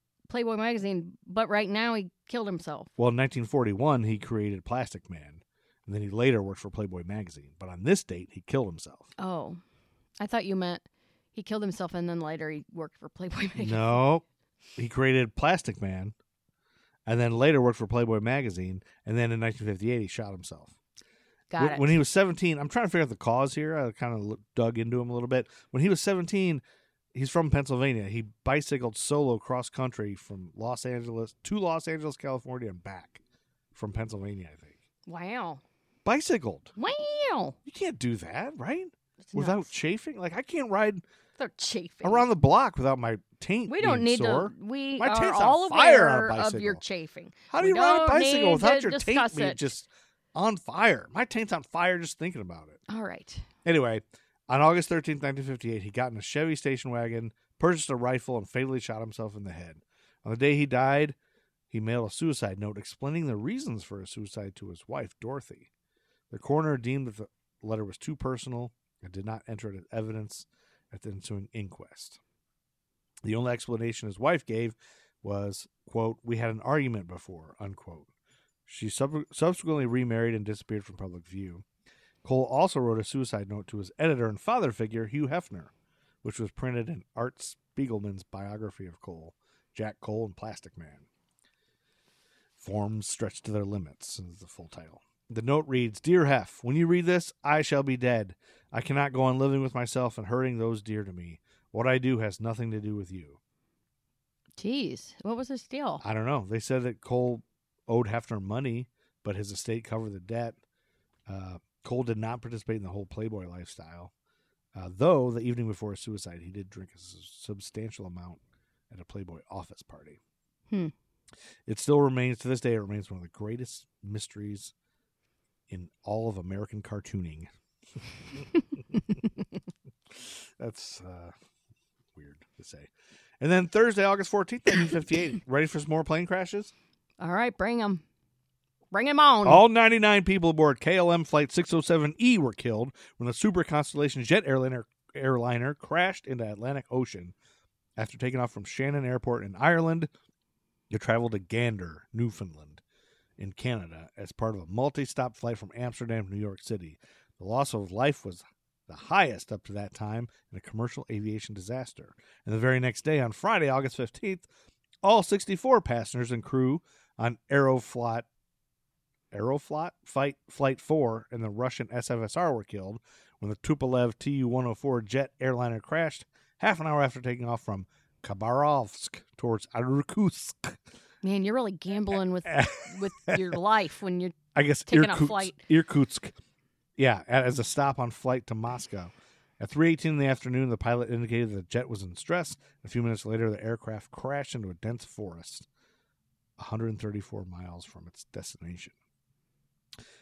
Playboy magazine, but right now he killed himself. Well, in 1941, he created Plastic Man, and then he later worked for Playboy magazine. But on this date, he killed himself. Oh, I thought you meant he killed himself and then later he worked for Playboy magazine. No, he created Plastic Man, and then later worked for Playboy magazine, and then in 1958, he shot himself. Got when, it. when he was 17, I'm trying to figure out the cause here. I kind of look, dug into him a little bit. When he was 17, he's from Pennsylvania. He bicycled solo cross country from Los Angeles to Los Angeles, California, and back from Pennsylvania. I think wow. bicycled. Wow. You can't do that, right? It's without nuts. chafing. Like I can't ride they're chafing around the block without my taint. We don't being need sore. to. We My are taint's on all fire on a aware of your bicycle. chafing. How do we you ride a don't need bicycle without to your taint discuss being it. just on fire. My taint's on fire just thinking about it. All right. Anyway, on August 13th, 1958, he got in a Chevy station wagon, purchased a rifle, and fatally shot himself in the head. On the day he died, he mailed a suicide note explaining the reasons for his suicide to his wife, Dorothy. The coroner deemed that the letter was too personal and did not enter it as evidence at the ensuing inquest. The only explanation his wife gave was, quote, we had an argument before, unquote. She sub- subsequently remarried and disappeared from public view. Cole also wrote a suicide note to his editor and father figure, Hugh Hefner, which was printed in Art Spiegelman's biography of Cole, Jack Cole and Plastic Man. Forms stretched to their limits is the full title. The note reads Dear Hef, when you read this, I shall be dead. I cannot go on living with myself and hurting those dear to me. What I do has nothing to do with you. Jeez, what was his deal? I don't know. They said that Cole owed Hefner money, but his estate covered the debt. Uh, Cole did not participate in the whole Playboy lifestyle, uh, though the evening before his suicide, he did drink a s- substantial amount at a Playboy office party. Hmm. It still remains, to this day, it remains one of the greatest mysteries in all of American cartooning. That's uh, weird to say. And then Thursday, August 14th, 1958. ready for some more plane crashes? All right, bring him. Bring him on. All 99 people aboard KLM Flight 607E E were killed when the Super Constellation jet airliner, airliner crashed into Atlantic Ocean. After taking off from Shannon Airport in Ireland, it traveled to Gander, Newfoundland, in Canada, as part of a multi-stop flight from Amsterdam to New York City. The loss of life was the highest up to that time in a commercial aviation disaster. And the very next day, on Friday, August 15th, all 64 passengers and crew on Aeroflot Aeroflot Fight Flight 4 and the Russian SFSR were killed when the Tupolev Tu-104 jet airliner crashed half an hour after taking off from Khabarovsk towards Irkutsk. Man, you're really gambling with with your life when you're I guess Taking a Irkutsk, flight. Irkutsk. Yeah, a- as a stop on flight to Moscow. At 3:18 in the afternoon, the pilot indicated that the jet was in stress. A few minutes later, the aircraft crashed into a dense forest 134 miles from its destination.